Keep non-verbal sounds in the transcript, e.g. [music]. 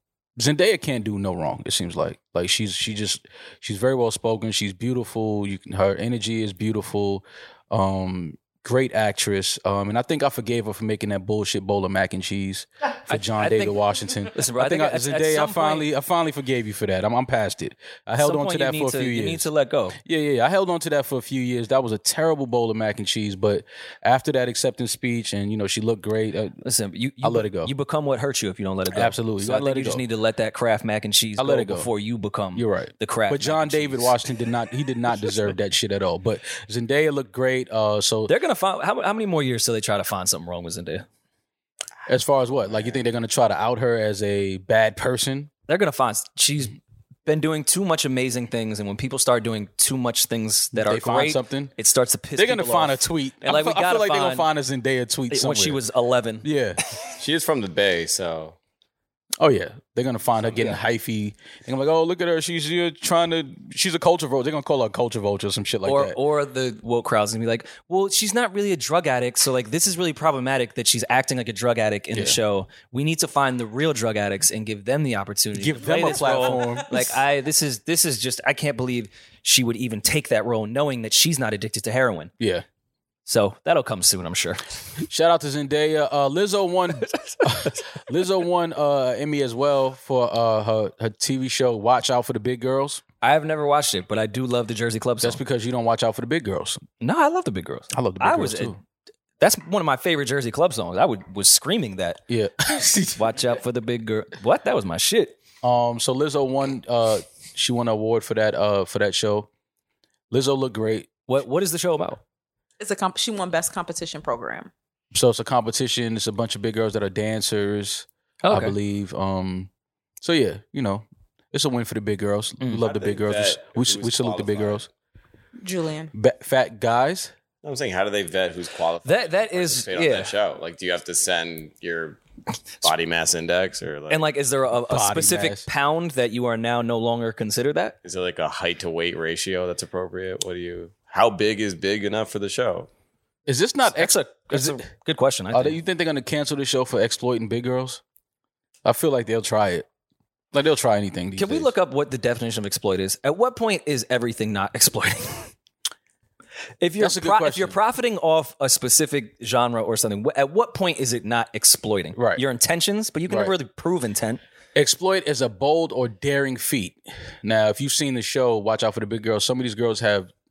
Zendaya can't do no wrong. It seems like like she's she just she's very well spoken. She's beautiful. You can, her energy is beautiful. Um, great actress. Um, and I think I forgave her for making that bullshit bowl of mac and [laughs] cheese for John I David think- Washington. Listen, bro, I I think, think I at- at Zendaya, some I finally I finally forgave you for that. I'm, I'm past it. I held Some on point to that you need for a to- few years. You need to let go. Yeah, yeah, yeah. I held on to that for a few years. That was a terrible bowl of mac and cheese, but after that acceptance speech, and you know, she looked great. Uh, Listen, you, you I'll let it go. You become what hurts you if you don't let it go. Absolutely. You So I gotta think let you it just go. need to let that craft mac and cheese I'll go let it go. before you become You're right. the craft. but mac John and David cheese. Washington did not. He did not deserve that shit at all. But Zendaya looked great. Uh, so They're gonna find how, how many more years till they try to find something wrong with Zendaya? as far as what, like, you think they're gonna try to out her as a bad person? They're gonna find she's been doing too much amazing things, and when people start doing too much things that they are find great, something. it starts to piss. They're gonna people find off. a tweet. And, I like, we feel, I gotta feel like they're gonna find- find a Zendaya tweet somewhere. when she was 11. yeah. She is from the Bay, so Oh yeah, they're gonna find her getting hyphy. They're gonna be like, oh look at her, she's here trying to, she's a culture vulture. They're gonna call her a culture vulture or some shit like or that. or the woke crowd's gonna be like, well, she's not really a drug addict, so like this is really problematic that she's acting like a drug addict in the Yeah. show. We need to find the real drug addicts and give them the opportunity, Give to play them a this role. platform. [laughs] like I, this is this is just I can't believe she would even take that role, knowing that she's not addicted to heroin. yeah. So that'll come soon, I'm sure. Shout out to Zendaya. Uh, Lizzo won. [laughs] Lizzo won uh, Emmy as well for uh, her her TV show Watch Out for the Big Girls. I have never watched it, but I do love the Jersey Club song. That's because you don't watch out for the big girls. no, I love the Big Girls. I love the big I girls was uh, too. that's one of my favorite Jersey Club songs. I would was screaming that. yeah. [laughs] Watch out for the big girl. What? That was my shit. um. So Lizzo won uh, She won an award for that uh for that show. Lizzo looked great. What What is the show about? It's a comp- she won best competition program. So it's a competition. It's a bunch of big girls that are dancers, I believe. Um, so yeah, you know, it's a win for the big girls. We Mm. love I the big think girls. We s- that if We, he s- was we salute the big qualified. girls. Julian. Ba- fat guys. No, I'm saying, how do they vet who's qualified? That that to is participate yeah. on that show. Like, do you have to send [laughs] your body mass index or like, And like, is there a, a Body specific mass. pound that you are now no longer considered that? is there like a height to weight ratio that's appropriate? What do you? How big is big enough for the show? Is this not That's ex? a that's is a it- good question. I Are think. they, you think they're gonna cancel the show for exploiting big girls? I feel like they'll try it. Like they'll try anything. these Can we days. look up what the definition of exploit is? At what point is everything not [laughs] exploiting? if you're That's a good if you're question. profiting off a specific genre or something, wh- at what point is it not exploiting? Right. Your intentions, but you can never Right. really prove intent. Exploit is a bold or daring feat. Now, if you've seen the show, watch out for the big girls. Some of these girls have